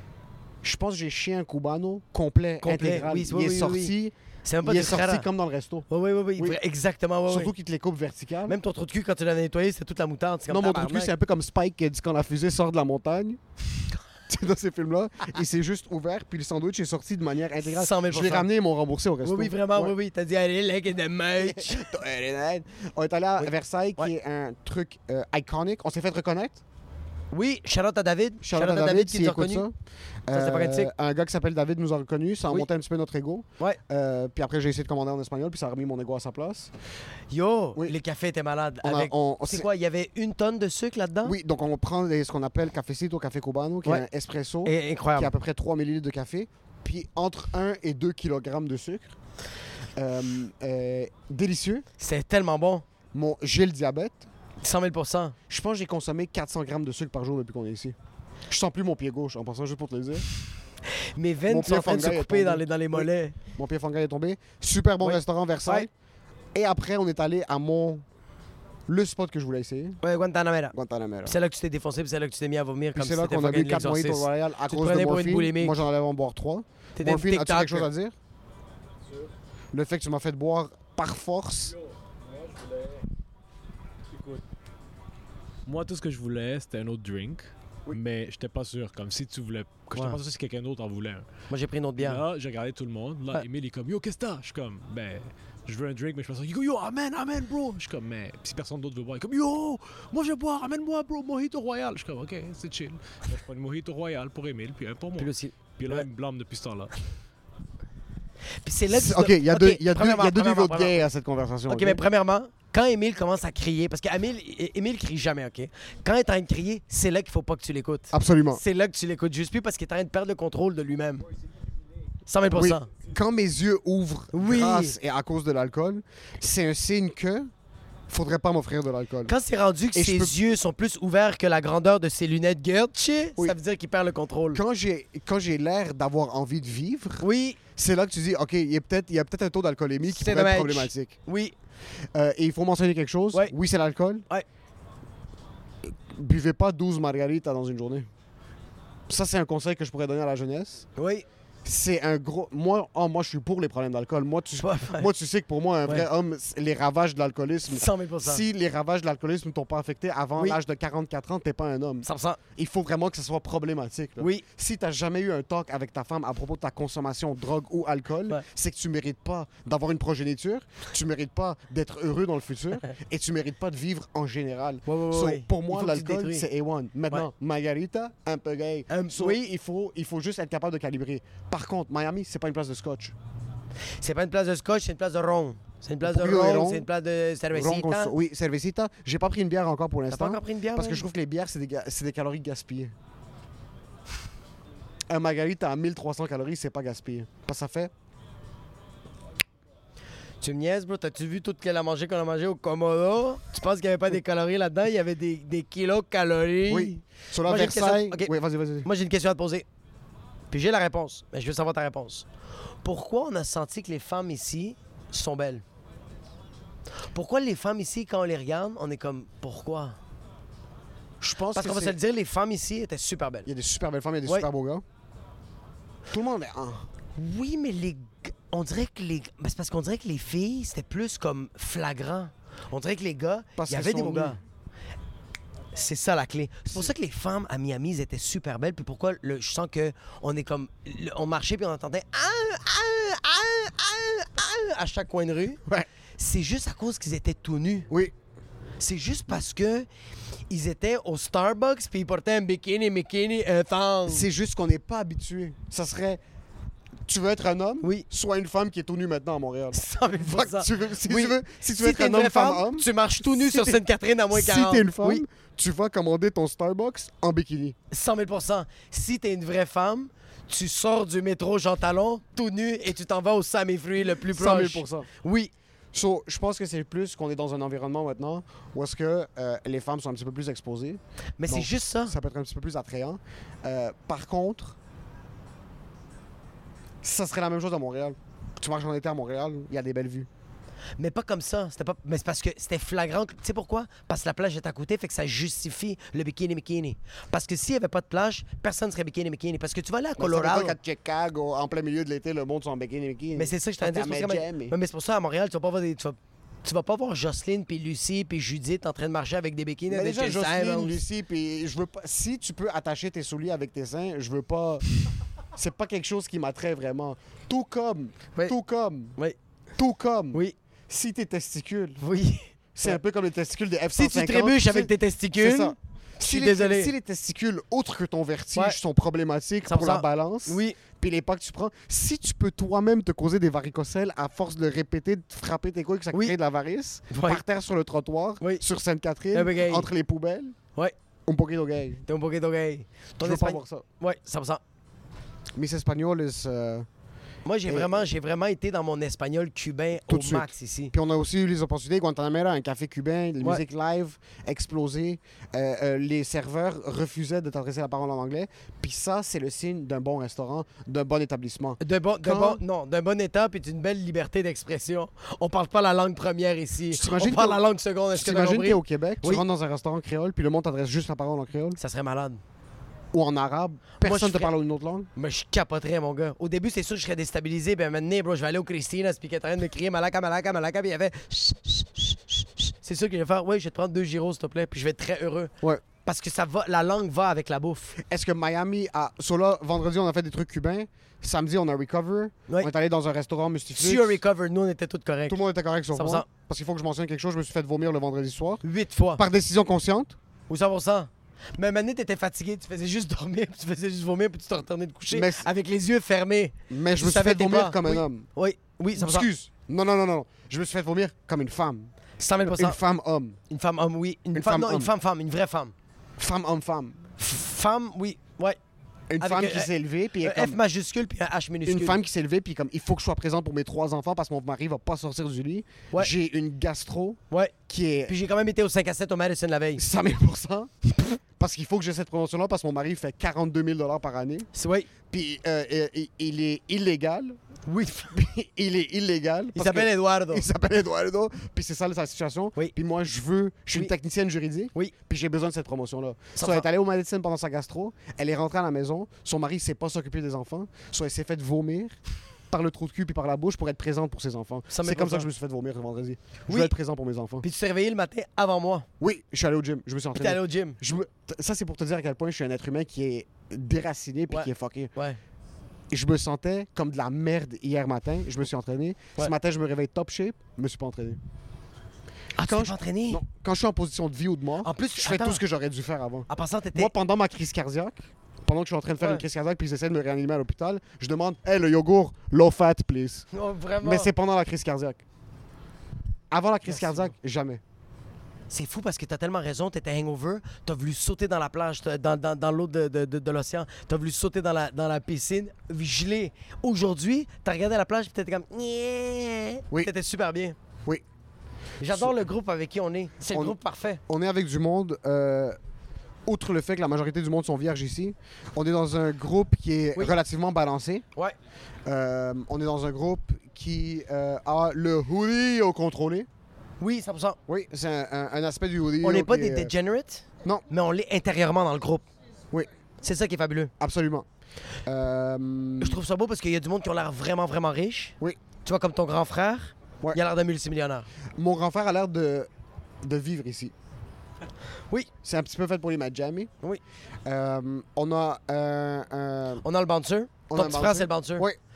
Je pense que j'ai chié un cubano complet, Complet, intégral. oui, il oui, est oui, oui. sorti, C'est même pas il du est sorti Ferrara. comme dans le resto. Oui, oui, oui, oui. Oui. Exactement, oui, oui. Surtout qu'il te les coupe vertical. Même ton trou de cul, quand tu l'as nettoyé, c'est toute la moutarde. C'est comme non, mon truc, c'est tabarnak. un peu comme Spike qui a dit quand la fusée sort de la montagne. Tu sais, dans ces films-là, il s'est juste ouvert, puis le sandwich est sorti de manière intégrale. 100 000 Je l'ai ramené, ils m'ont remboursé au resto. Oui, oui, vraiment, Ouais. euh, oui, oui. T'as dit, allez, like and the merch. On est allé à Oui. Versailles, Ouais. qui est un truc euh, iconique. On s'est fait reconnaître. oui, Charlotte à David. Shout-out Charlotte à David qui s'il nous a écoute reconnus. Ça, Ça, c'est Euh, pratique. Un gars qui s'appelle David nous a reconnus. Ça a Oui. monté un petit peu notre ego. Ouais. Euh, puis après, j'ai essayé de commander en espagnol, puis ça a remis mon ego à sa place. Yo, Oui. le café était malade. On a- Avec... on- C'est c'est- quoi, il y avait une tonne de sucre là-dedans? Oui, donc on prend des- ce qu'on appelle cafecito, café cubano, qui Ouais. est un espresso, Et- qui a à Eh, incroyable. peu près 3 ml de café, puis entre 1 et 2 kg de sucre. Euh, euh, délicieux. C'était tellement bon. Mon, j'ai le diabète. 100 000 Je pense que j'ai consommé 400 grammes de sucre par jour depuis qu'on est ici. Je sens plus mon pied gauche, en passant juste pour te le dire. Mes veines Mon sont en pire train de se Fongai est couper dans tombé. les, dans les mollets. Mon pied fangal est tombé. Super bon Oui. restaurant Versailles. Et après, on est allé à mon. Le spot que je voulais essayer, Ouais, Guantanamera. Guantanamera. Puis C'est là que tu t'es défoncé, puis c'est là que tu t'es mis à vomir Puis comme si c'est là c'était qu'on a bu fucking 4 mojitos l'exorciste. Royal à te cause prenais de pour une Morphine. boulimique. Moi, j'en allais en boire 3. T'étais Morphine, as-tu quelque TikTok. chose à dire Le fait que tu m'as fait boire par force. Moi, tout ce que je voulais, c'était un autre drink. Mais j'étais pas sûr, comme si tu voulais. que J'étais Ouais. pas sûr si quelqu'un d'autre en voulait un. Moi, j'ai pris une autre bière. Là, j'ai regardé tout le monde. Là, Ouais. Emile est comme Yo, qu'est-ce que t'as Je suis comme Ben, je veux un drink, mais je pense Yo, yo, amen, amen, bro. Je suis comme Mais si personne d'autre veut boire, il est comme Yo, moi je vais boire, amène-moi, bro, mojito royal. Je suis comme Ok, c'est chill. Là, je prends une mojito royal pour Emile, puis un pour moi. Puis, là aussi. Puis là, ouais. il me blâme depuis ce temps-là. Puis c'est là que tu Ok, il y a deux, il y a deux, il y premièrement, a deux niveaux premièrement, de gays à cette conversation. OK, ok? mais premièrement, quand Émile commence à crier, parce qu'Émile Émile crie jamais, OK? Quand il est en train de crier, c'est là qu'il faut pas que tu l'écoutes. Absolument. C'est là que tu l'écoutes juste plus parce qu'il est en train de perdre le contrôle de lui-même. 100 000 Oui. Quand mes yeux ouvrent Oui. grâce et à cause de l'alcool, c'est un signe que faudrait pas m'offrir de l'alcool. Quand c'est rendu que Et je ses peux- yeux sont plus ouverts que la grandeur de ses lunettes Gucci, Oui. ça veut dire qu'il perd le contrôle. Quand j'ai quand j'ai l'air d'avoir envie de vivre, Oui, c'est là que tu dis ok, il y a peut-être il y a peut-être un taux d'alcoolémie qui C'est pourrait dommage. être problématique. oui. Euh, et il faut mentionner quelque chose. Ouais. Oui, c'est l'alcool. Ouais. Buvez pas 12 margaritas dans une journée. Ça, c'est un conseil que je pourrais donner à la jeunesse. Oui. C'est un gros. Moi, oh, moi, je suis pour les problèmes d'alcool. Moi tu... moi, tu sais que pour moi, un vrai Ouais. homme, c'est- les ravages de l'alcoolisme. 100 000 Si les ravages de l'alcoolisme ne t'ont pas affecté avant Oui. l'âge de 44 ans, t'es pas un homme. 100 Il faut vraiment que ce soit problématique. là. Oui. Si t'as jamais eu un talk avec ta femme à propos de ta consommation de drogue ou alcool, Ouais. c'est que tu mérites pas d'avoir une progéniture, tu mérites pas d'être heureux dans le futur et tu mérites pas de vivre en général. Ouais, ouais, ouais, So, ouais. Pour Il moi, faut que tu te l'alcool, détruis. c'est A1. Maintenant, Ouais. margarita, un peu gay. Un- So, oui. oui, il faut, il faut juste être capable de calibrer. Par contre, Miami, c'est pas une place de scotch. C'est pas une place de scotch, c'est une place de rond. C'est une place de Pour le rond, rond, c'est une place de Ron cervecita. Conso- oui, cervecita. J'ai pas pris une bière encore pour T'as pas l'instant. encore pris une bière? Parce man? que je trouve que les bières, c'est des, ga- c'est des calories gaspillées. Un margarita à 1300 calories, c'est pas gaspillé. Parce que ça fait. Tu me niaises, bro. T'as-tu vu tout la manger qu'on a mangé au Komodo? Tu penses qu'il y avait pas des calories là-dedans? Il y avait des, des kilos de calories. Oui. Sur la Moi, j'ai une Versailles. question. Ok. Oui, vas-y, vas-y. Moi, j'ai une question à te poser. Puis j'ai la réponse, mais je veux savoir ta réponse. Pourquoi on a senti que les femmes ici sont belles? Pourquoi les femmes ici, quand on les regarde, on est comme pourquoi? Je pense Parce que qu'on va se c'est- le dire, les femmes ici étaient super belles. Il y a des super belles femmes, il y a des Ouais. super beaux gars. Tout le monde est. un. Oui, mais les. g- On dirait que les. ben, c'est parce qu'on dirait que les filles, c'était plus comme flagrant. On dirait que les gars, Parce il y qu'elles avait des sont beaux nues. gars. C'est ça la clé. C'est pour ça que les femmes à Miami, elles étaient super belles. Puis pourquoi le- je sens que on est comme. le- on marchait puis on entendait. Ah, ah, ah, ah, ah, à chaque coin de rue. Ouais. C'est juste à cause qu'ils étaient tout nus. Oui. C'est juste parce que ils étaient au Starbucks puis ils portaient un bikini, bikini, un thong. C'est juste qu'on n'est pas habitué. Ça serait. Tu veux être un homme? Oui. Sois une femme qui est tout nue maintenant à Montréal. Ça me fait Fuck, ça. tu veux- si Oui. tu veux, si tu veux Si être t'es un une homme, vraie femme, femme, homme, tu marches tout nu si sur t'es- Sainte-Catherine à moins si 40. t'es une femme, Oui, tu vas commander ton Starbucks en bikini. 100 000 Si t'es une vraie femme, tu sors du métro Jean Talon tout nu et tu t'en vas au Sam et Fruits le plus 100 proche. 000 Oui, So, je pense que c'est plus qu'on est dans un environnement maintenant où est-ce que euh, les femmes sont un petit peu plus exposées. mais c'est Donc, juste ça. Ça peut être un petit peu plus attrayant. Euh, par contre, ça serait la même chose à Montréal. Tu marches en été à Montréal, il y a des belles vues. Mais pas comme ça. C'était pas... Mais c'est parce que c'était flagrant. Tu sais pourquoi? Parce que la plage est à côté, fait que ça justifie le bikini bikini. Parce que s'il n'y avait pas de plage, personne serait bikini bikini. Parce que tu vas aller à Ça Colorado. veut pas qu'à Chicago, en plein milieu de l'été, le monde sont en bikini bikini. Mais c'est ça que je t'en dis. Ça c'est pour ça que- m'aime, mais- Mais, mais c'est pour ça, à Montréal, tu vas pas voir des... Tu vas, tu vas pas voir Jocelyne, puis Lucie, puis Judith en train de marcher avec des bikinis. Mais avec déjà, des sandals. Jocelyne, Lucie, puis je veux pas. Si tu peux attacher tes souliers avec tes seins, je veux pas. C'est pas quelque chose qui m'attrait vraiment. Tout comme, Oui. tout comme, Oui, tout comme. oui, Si tes testicules, oui. c'est un peu comme les testicules de F-150. Si tu trébuches avec tes C'est testicules, ça. je Si suis les, désolé. si les testicules, autres que ton vertige, Ouais. sont problématiques pour 100%. la balance, oui, puis les pas que tu prends, si tu peux toi-même te causer des varicocèles à force de le répéter, de frapper tes couilles, que ça Oui. crée de la varice, Ouais. par terre sur le trottoir, Oui. sur Sainte-Catherine, Eh ben, gay. entre les poubelles, Ouais. un poquito gay. t'es un poquito gay. Je Ton veux pas Espagne... voir ça. Ouais, 100%. Mis espagnoles. euh, Moi, j'ai Et- vraiment, j'ai vraiment été dans mon espagnol cubain Tout au de suite. max ici. Puis on a aussi eu les opportunités. Guantanamera, un café cubain, la Ouais. musique live explosée. Euh, euh, les serveurs refusaient de t'adresser la parole en anglais. Puis ça, c'est le signe d'un bon restaurant, d'un bon établissement. De bon, de Quand- bon, non, d'un bon état puis d'une belle liberté d'expression. On parle pas la langue première ici. Tu t'imagines On parle que- la langue seconde. Tu Est-ce que t'as t'imagines compris? t'es au Québec, Oui. tu rentres dans un restaurant créole, puis le monde t'adresse juste la parole en créole Ça serait malade. ou en arabe. Personne je te ferais- parle une autre langue. Mais je capoterais, mon gars. Au début, c'est sûr que je serais déstabilisé. Ben maintenant, bro, je vais aller au Christina's puis qu'elle est en train de me crier Malaka, Malaka, Malaka. Puis il y avait. Chut, chut, chut, chut, chut. C'est sûr que je vais faire. Ouais, je vais te prendre deux gyros, s'il te plaît. Puis je vais être très heureux. Ouais. Parce que ça va, la langue va avec la bouffe. Est-ce que Miami a. So là, vendredi, on a fait des trucs cubains. Samedi, on a recover. Ouais. On est allé dans un restaurant Mustiflux. Si on recover, nous, on était tous corrects. Tout le monde était correct sur 100%. moi. Parce qu'il faut que je mentionne quelque chose. Je me suis fait vomir le vendredi soir. Huit fois. Par décision consciente. Ou 100%. Mais maintenant, t'étais fatigué, tu faisais juste dormir, puis tu faisais juste vomir, puis tu te retournais te coucher Mais c'est- avec les yeux fermés. Mais je Tu me suis savais fait tes vomir pas. comme un Oui. homme. Oui, oui, 100%. Excuse. Non, non, non, non. non. Je me suis fait vomir comme une femme. 100 000 Une femme homme. Une femme homme, oui. Une, Une femme, femme non, une homme. femme femme, une vraie femme. Femme homme femme. Femme, oui, ouais. Une Avec femme un- qui s'est élevée puis elle Un est comme- F majuscule puis un H minuscule. une femme qui s'est élevée puis comme il faut que je sois présent pour mes trois enfants parce que mon mari va pas sortir du lit. Ouais. J'ai une gastro Ouais. qui est Puis j'ai quand même été au 5 à 7 au Madison la veille. 100 000 parce qu'il faut que j'ai cette promotion-là parce que mon mari fait 42 000 dollars par année. C'est- Oui, Puis euh, euh, il- il est illégal. oui. il est illégal. Il parce que- s'appelle Eduardo. Il s'appelle Eduardo. Puis c'est ça la situation. Oui. Puis moi, je veux. Je suis Oui. une technicienne juridique. Oui. Puis j'ai besoin de cette promotion-là. Ça Soit elle prend- est allée au médecin pendant sa gastro. Elle est rentrée à la maison. Son mari ne sait pas s'occuper des enfants. Soit elle s'est faite vomir par le trou de cul puis par la bouche pour être présente pour ses enfants. Ça C'est m'est comme pas ça ça. que je me suis fait vomir le vendredi. Je Oui. veux être présent pour mes enfants. Puis tu t'es réveillé le matin avant moi. Oui, je suis allé au gym. Je me suis Puis t'es allé entraîné. au gym. Je me- t- Ça, c'est pour te dire à quel point je suis un être humain qui est déraciné puis Ouais. qui est fucké. Ouais. Je me sentais comme de la merde hier matin. Je me suis entraîné. Ouais. Ce matin, je me réveille top shape. Je me suis pas entraîné. Ah, tu Quand t'es je- pas entraîné? Non, quand je suis en position de vie ou de mort, En plus, je fais attends. tout ce que j'aurais dû faire avant. En passant, t'étais. Moi, pendant ma crise cardiaque, pendant que je suis en train de faire Ouais. une crise cardiaque puis ils essaient de me réanimer à l'hôpital, je demande Hey, le yogourt, low fat, please. Non, vraiment. Mais c'est pendant la crise cardiaque. Avant la Merci, crise cardiaque, jamais. C'est fou parce que t'as tellement raison, t'étais hangover, t'as voulu sauter dans la plage, t'as- dans, dans, dans l'eau de, de, de, de l'océan, t'as voulu sauter dans la, dans la piscine, gelé. Aujourd'hui, t'as regardé la plage et t'étais comme... Oui. T'étais super bien. Oui. J'adore le groupe avec qui on est. C'est On- le groupe parfait. On est avec du monde. euh, Outre le fait que la majorité du monde sont vierges ici, on est dans un groupe qui est Oui. relativement balancé. Ouais. Euh, on est dans un groupe qui euh, a le hoodie au contrôlé. Oui, 100%. Oui, c'est un, un- un aspect du hoodie. On n'est pas des déjeuners. degenerates, euh, Non. mais on l'est intérieurement dans le groupe. Oui. C'est ça qui est fabuleux. Absolument. Euh, Je trouve ça beau parce qu'il y a du monde qui ont l'air vraiment, vraiment riche. Oui. Tu vois, comme ton grand frère, Ouais. il a l'air d'un multimillionnaire. Mon grand frère a l'air de, de vivre ici. Oui. C'est un petit peu fait pour les Majami. Oui. Euh, on a un. un- On a le bouncer. On ton a un petit frère, bouncer. c'est le bouncer. Oui.